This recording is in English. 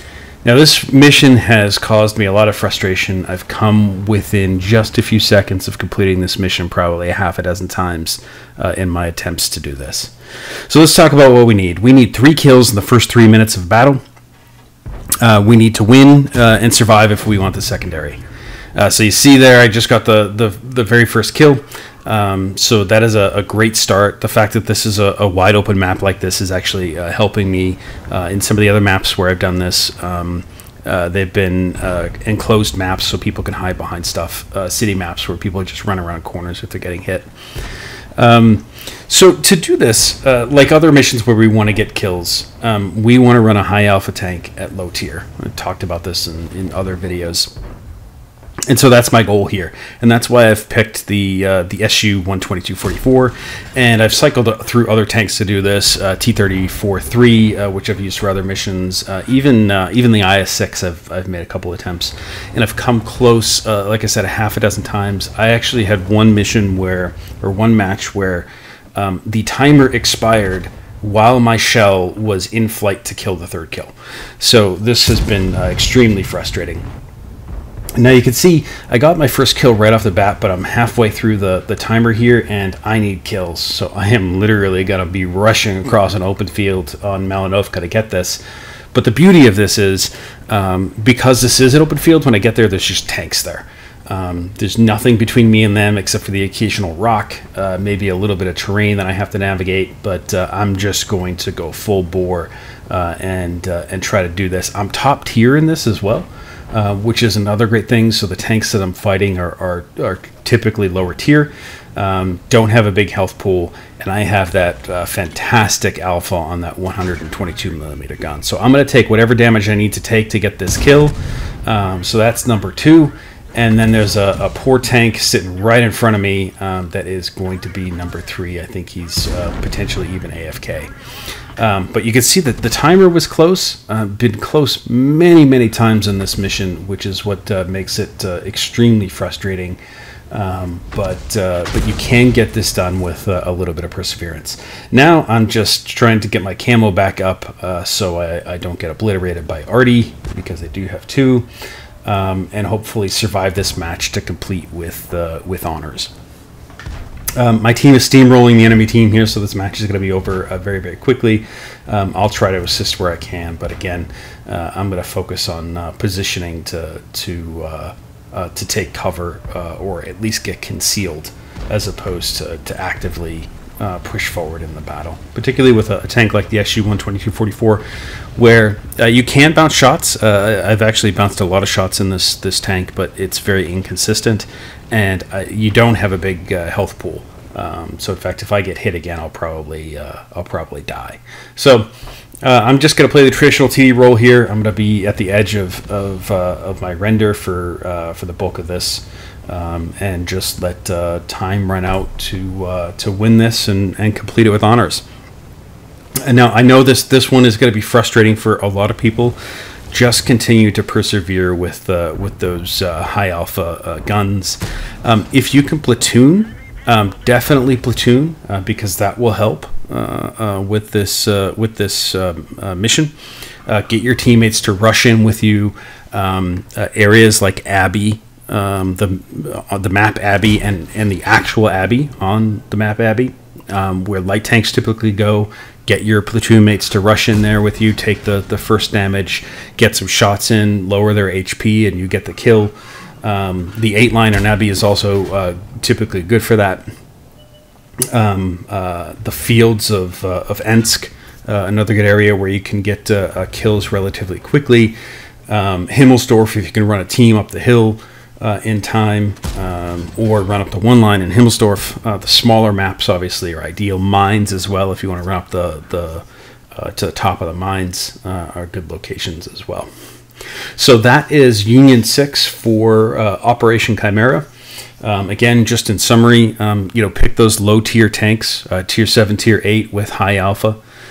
Now, this mission has caused me a lot of frustration. I've come within just a few seconds of completing this mission probably a half a dozen times uh, in my attempts to do this. So, let's talk about what we need. We need three kills in the first three minutes of battle. Uh, we need to win uh, and survive if we want the secondary. Uh, so you see there, I just got the the, the very first kill. Um, so that is a, a, great start. The fact that this is a, a wide open map like this is actually uh, helping me uh, in some of the other maps where I've done this. Um, uh, they've been uh, enclosed maps so people can hide behind stuff. Uh, city maps where people just run around corners if they're getting hit. Um, so to do this, uh, like other missions where we want to get kills, um, we want to run a high alpha tank at low tier. I talked about this in, in other videos and so that's my goal here, and that's why I've picked the uh, the SU 12244, and I've cycled through other tanks to do this. Uh, T-34-3, uh, which I've used for other missions, uh, even uh, even the IS-6, I've I've made a couple attempts, and I've come close. Uh, like I said, a half a dozen times. I actually had one mission where, or one match where, um, the timer expired while my shell was in flight to kill the third kill. So this has been extremely frustrating. Now you can see I got my first kill right off the bat, but I'm halfway through the, the timer here and I need kills. So I am literally going to be rushing across an open field on Malinovka to get this. But the beauty of this is um, because this is an open field, when I get there, there's just tanks there. Um, there's nothing between me and them except for the occasional rock, uh, maybe a little bit of terrain that I have to navigate, but uh, I'm just going to go full bore uh, and, uh, and try to do this. I'm top tier in this as well. Uh, which is another great thing. So the tanks that I'm fighting are, are, are typically lower tier, um, don't have a big health pool, and I have that uh, fantastic alpha on that 122 millimeter gun. So I'm going to take whatever damage I need to take to get this kill. Um, so that's number two. And then there's a, a, poor tank sitting right in front of me um, that is going to be number three. I think he's uh, potentially even AFK. Um, but you can see that the timer was close, uh, been close many, many times in this mission, which is what uh, makes it uh, extremely frustrating. Um, but uh, but you can get this done with uh, a little bit of perseverance. Now I'm just trying to get my camo back up uh, so I, I, don't get obliterated by arty because they do have two um, and hopefully survive this match to complete with with honors. Um, my team is steamrolling the enemy team here, so this match is going to be over uh, very, very quickly. Um, I'll try to assist where I can, but again, uh, I'm going to focus on uh, positioning to to uh, uh, to take cover uh, or at least get concealed, as opposed to, to actively push forward in the battle, particularly with a, a tank like the SU 12244, where you can bounce shots. I've actually bounced a lot of shots in this this tank, but it's very inconsistent, and uh, you don't have a big uh, health pool. Um, so in fact, if I get hit again, I'll probably uh, I'll probably die. So. I'm just going to play the traditional TD role here. I'm going to be at the edge of of, of my render for for the bulk of this um, and just let uh, time run out to uh, to win this and, and complete it with honors. And now I know this this one is going to be frustrating for a lot of people. Just continue to persevere with uh, with those uh, high alpha uh, guns. Um, if you can platoon, um, definitely platoon uh, because that will help with this with this um, mission. get your teammates to rush in with you. Um, areas like Abbey um, the uh, the map Abbey and and the actual Abbey on the map Abbey, um, where light tanks typically go. Get your platoon mates to rush in there with you, take the the first damage, get some shots in, lower their HP, and you get the kill. Um, the eight line on Abbey is also uh, typically good for that. Um, uh, the fields of uh, of Ensk, uh, another good area where you can get uh, kills relatively quickly. Um, Himmelsdorf, if you can run a team up the hill, uh, in time, um, or run up to one line in Himmelsdorf. Uh, the smaller maps obviously are ideal. Mines as well, if you want to run up the the uh, to the top of the mines, uh, are good locations as well. So that is Union Six for uh, Operation Chimera. Um, again, just in summary, um, you know, pick those low tier tanks, uh, tier seven, tier eight with high alpha.